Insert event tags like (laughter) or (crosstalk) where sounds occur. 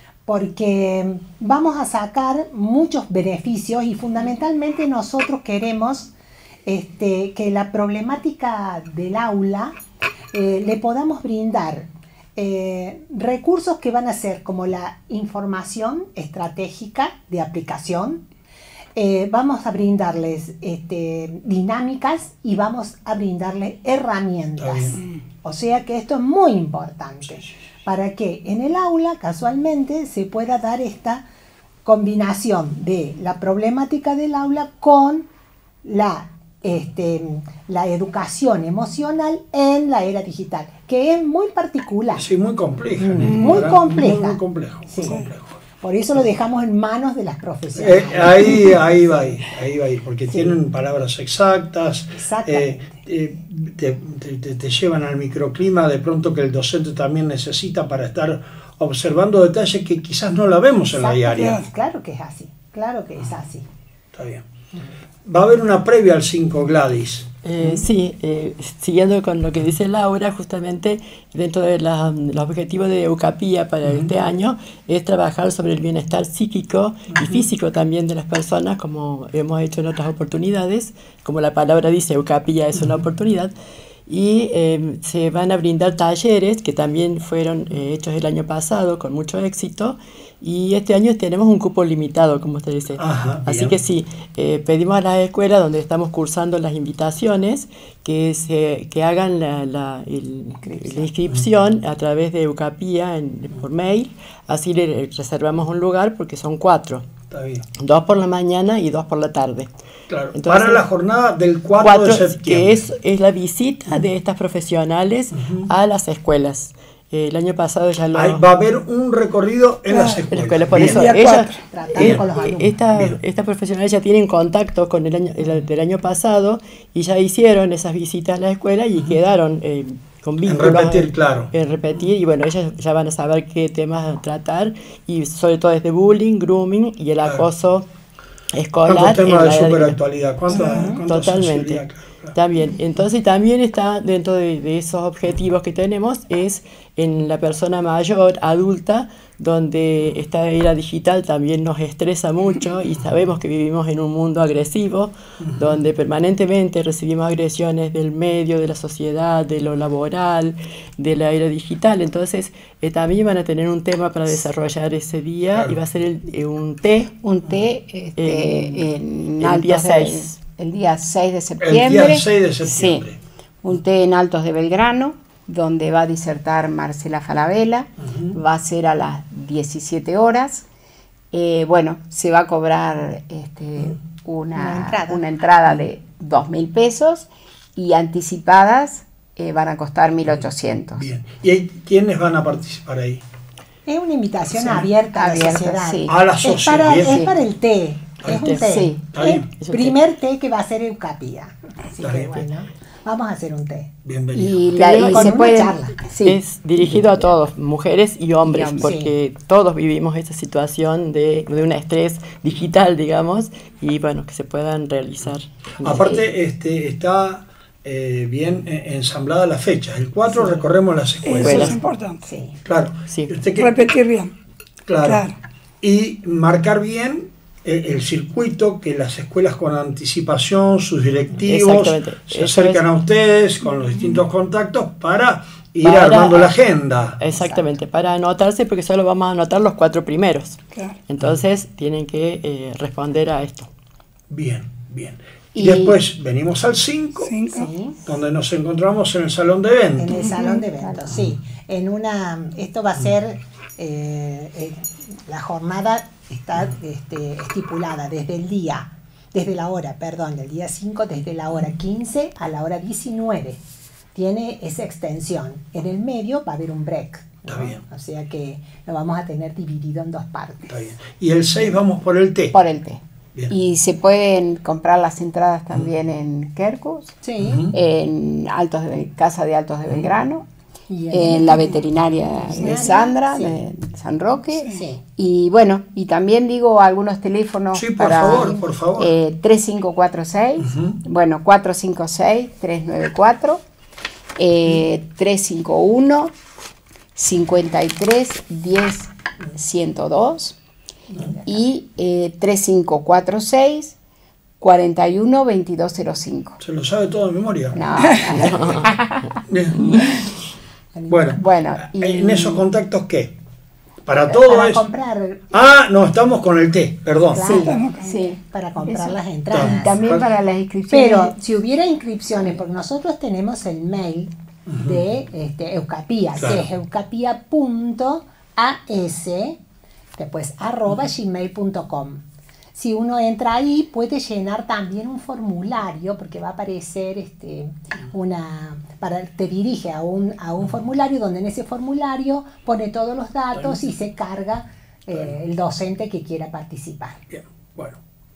porque vamos a sacar muchos beneficios y fundamentalmente nosotros queremos este, que la problemática del aula eh, le podamos brindar eh, recursos que van a ser como la información estratégica de aplicación, eh, vamos a brindarles este, dinámicas y vamos a brindarles herramientas. Está O sea que esto es muy importante para que en el aula casualmente se pueda dar esta combinación de la problemática del aula con la, este, la educación emocional en la era digital, que es muy particular. Sí, muy compleja. Mm, muy compleja. Muy, muy complejo. muy Sí. complejo. Por eso lo dejamos en manos de las profesionales. Eh, ahí, ahí va a ir, ahí va a ir, porque tienen palabras exactas, eh, eh, te, te- te- te llevan al microclima de pronto que el docente también necesita para estar observando detalles que quizás no la vemos en la diaria. es- Claro que es así, claro que es así. Está bien. Va a haber una previa al 5 Gladys. Eh, sí, eh, siguiendo con lo que dice Laura, justamente dentro de la- los objetivos de Eucapía para este año es trabajar sobre el bienestar psíquico y físico también de las personas, como hemos hecho en otras oportunidades, como la palabra dice, Eucapía es una oportunidad. Y eh, se van a brindar talleres que también fueron eh, hechos el año pasado con mucho éxito Y este año tenemos un cupo limitado, como usted dice. Ajá, Así bien. que sí, eh, pedimos a las escuelas donde estamos cursando las invitaciones que, se, que hagan la, la- el- la inscripción a través de Eucapía en- por mail. Así le reservamos un lugar porque son cuatro. Está bien. Dos por la mañana y dos por la tarde. Claro. Entonces- Para la jornada del 4 Cuatro, de septiembre. que es, es la visita de estas profesionales a las escuelas. Eh, el año pasado ya lo... Ahí va a haber un recorrido en las en la escuelas. escuela. Por Bien. eso ella, eh, con los alumnos. esta, Bien. esta profesional ya tienen contacto con el año el del año pasado y ya hicieron esas visitas a la escuela y quedaron eh, con vínculos repetir, claro. en repetir y bueno ellas ya van a saber qué temas tratar y sobre todo desde bullying grooming y el Claro. acoso escolar ¿Cuántos en temas de superactualidad? ¿Cuánto, cuánta Totalmente. También. Entonces también está dentro de, de esos objetivos que tenemos es en la persona mayor, adulta, donde esta era digital también nos estresa mucho y sabemos que vivimos en un mundo agresivo, donde permanentemente recibimos agresiones del medio, de la sociedad, de lo laboral, de la era digital. Entonces eh, también van a tener un tema para desarrollar ese día Claro. y va a ser el- eh, un té. un té este, En- en el día de- 6. El día 6 de El septiembre. día 6 de septiembre. Sí, un té en Altos de Belgrano, donde va a disertar Marcela Falabella, va a ser a las 17 horas. Eh, bueno, se va a cobrar este, una, Una entrada. una entrada de 2 mil pesos y anticipadas eh, van a costar 1.800. Bien. ¿Y hay, quiénes van a participar ahí? Es una invitación Sí, abierta a la abierta, sociedad. sí. A la Es sociedad. para, bien. es para el té. Es un té. té. Sí. Está bien. Es un Primer té que va a ser Eucapía. Así Está que bien. bueno, vamos a hacer un té. Bienvenido. Y, la, y Con se una puede... charla. Sí. Es dirigido a todos, mujeres y hombres, porque todos vivimos esta situación de, de un estrés digital, digamos, y bueno, que se puedan realizar. Aparte, este, está eh, bien eh, ensamblada la fecha. El 4 recorremos las Eso escuelas. es importante. Sí. Claro. Sí. Y usted que- Repetir bien. claro. claro. Y marcar bien el circuito, que las escuelas con anticipación, sus directivos, se acercan es. a ustedes con los distintos contactos para ir Para- armando la agenda. Exactamente, para anotarse, porque solo vamos a anotar los cuatro primeros. Claro. Entonces tienen que eh, responder a esto. Bien, bien. Y, Y- después venimos al 5, Cinco. donde nos encontramos en el salón de En eventos. el salón de eventos, sí. En una, esto va a ser, eh, eh, la jornada está este, estipulada desde el día, desde la hora, perdón, del día 5, desde la hora 15 a la hora 19. Tiene esa extensión. En el medio va a haber un break. Está ¿no? bien. O sea que lo vamos a tener dividido en dos partes. Está bien. Y el 6 vamos por el té. por el té. Bien. Y se pueden comprar las entradas también en Kerkus, Sí. en Altos de, Casa de Altos de Belgrano, en la veterinaria de Sandra, sí. de San Roque. Sí. Y bueno, y también digo algunos teléfonos Sí, por para favor, por favor. eh, 3546, Ujú. bueno, 456-394, eh, 351 53 10 102 y eh, 3546 41 2205. Se lo sabe todo de memoria. No, (laughs) Bien. Bueno, Bueno, y- ¿en esos contactos qué? Para todo para eso. comprar, Ah, no, estamos con el té, perdón. claro, con- sí. para comprar Eso. las Y entradas. también para las inscripciones. Pero si hubiera inscripciones, porque nosotros tenemos el mail de este, Eucapía, Claro. que es eucapía.as, después arroba gmail.com. Si uno entra ahí, puede llenar también un formulario, porque va a aparecer este, una. Para, te dirige a un, a un formulario donde en ese formulario pone todos los datos y se carga eh, el docente que quiera participar. Bien, bueno.